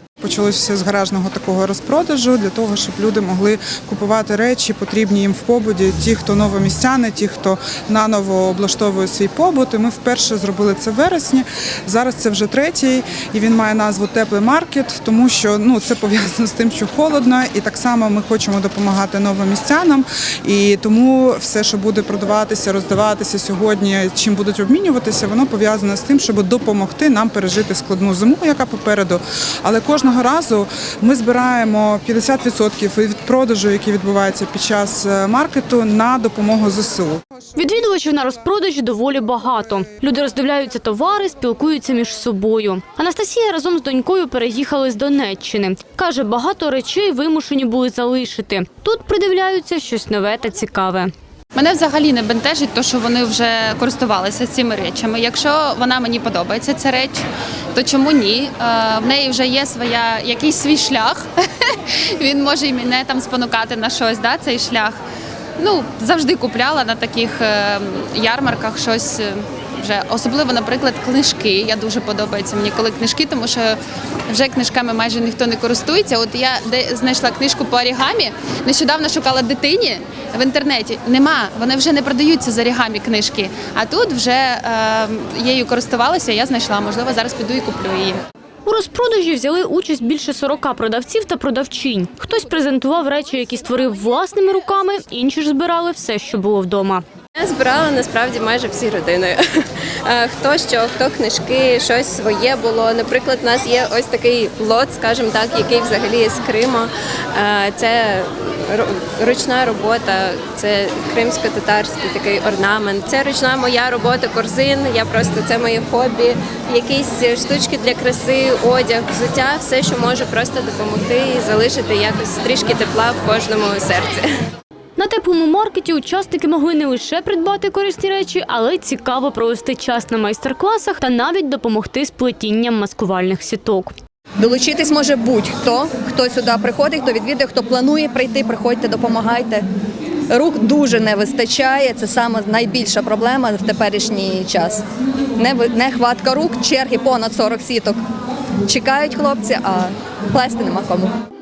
Почалося все з гаражного такого розпродажу для того, щоб люди могли купувати речі, потрібні їм в побуті. Ті, хто новомістяни, ті, хто наново облаштовує свій побут. І ми вперше зробили це в вересні. Зараз це вже третій, і він має назву Теплий маркет, тому що ну це пов'язано з тим, що холодно, і так само ми хочемо допомагати новомістянам. І тому все, що буде продаватися, роздаватися сьогодні, чим будуть обмінюватися, воно пов'язане з тим, щоб допомогти нам пережити складну зиму, яка попереду. Але кожного разу ми збираємо 50% від продажу, який відбувається під час е, маркету, на допомогу ЗСУ. Відвідувачів на розпродажі доволі багато. Люди роздивляються товари, спілкуються між собою. Анастасія разом з донькою переїхали з Донеччини. Каже, багато речей вимушені були залишити. Тут придивляються щось нове та цікаве. Мене взагалі не бентежить, то що вони вже користувалися цими речами. Якщо вона мені подобається ця реч, то чому ні? Е, В неї вже є своя якийсь свій шлях. Він може і мене там спонукати на щось, да, цей шлях. Ну, завжди купляла на таких е, ярмарках щось. е, Вже особливо, наприклад, книжки. Я дуже подобається мені, коли книжки, тому що вже книжками майже ніхто не користується. От я де знайшла книжку по орігамі, нещодавно шукала дитині в інтернеті. Нема, вони вже не продаються за орігамі книжки. А тут вже е, її користувалася, я знайшла. Можливо, зараз піду і куплю її. У розпродажі взяли участь більше 40 продавців та продавчинь. Хтось презентував речі, які створив власними руками, інші ж збирали все, що було вдома. Я збирала насправді майже всі родиною. Е, Хто що, хто книжки, щось своє було. Наприклад, у нас є ось такий лот, скажімо так, який взагалі з Криму. Е, Це ручна робота, це кримсько-татарський такий орнамент. Це ручна моя робота, корзин. Я просто це моє хобі. Якісь штучки для краси, одяг, взуття, все, що може просто допомогти і залишити якось трішки тепла в кожному серці. На теплому маркеті учасники могли не лише придбати корисні речі, але й цікаво провести час на майстер-класах та навіть допомогти з плетінням маскувальних сіток. Долучитись може будь-хто, хто сюди приходить, хто відвідує, хто планує прийти, приходьте, допомагайте. Рук дуже не вистачає. Це саме найбільша проблема в теперішній час. Не Нехватка рук, черги понад 40 сіток. Чекають хлопці, а плести нема кому.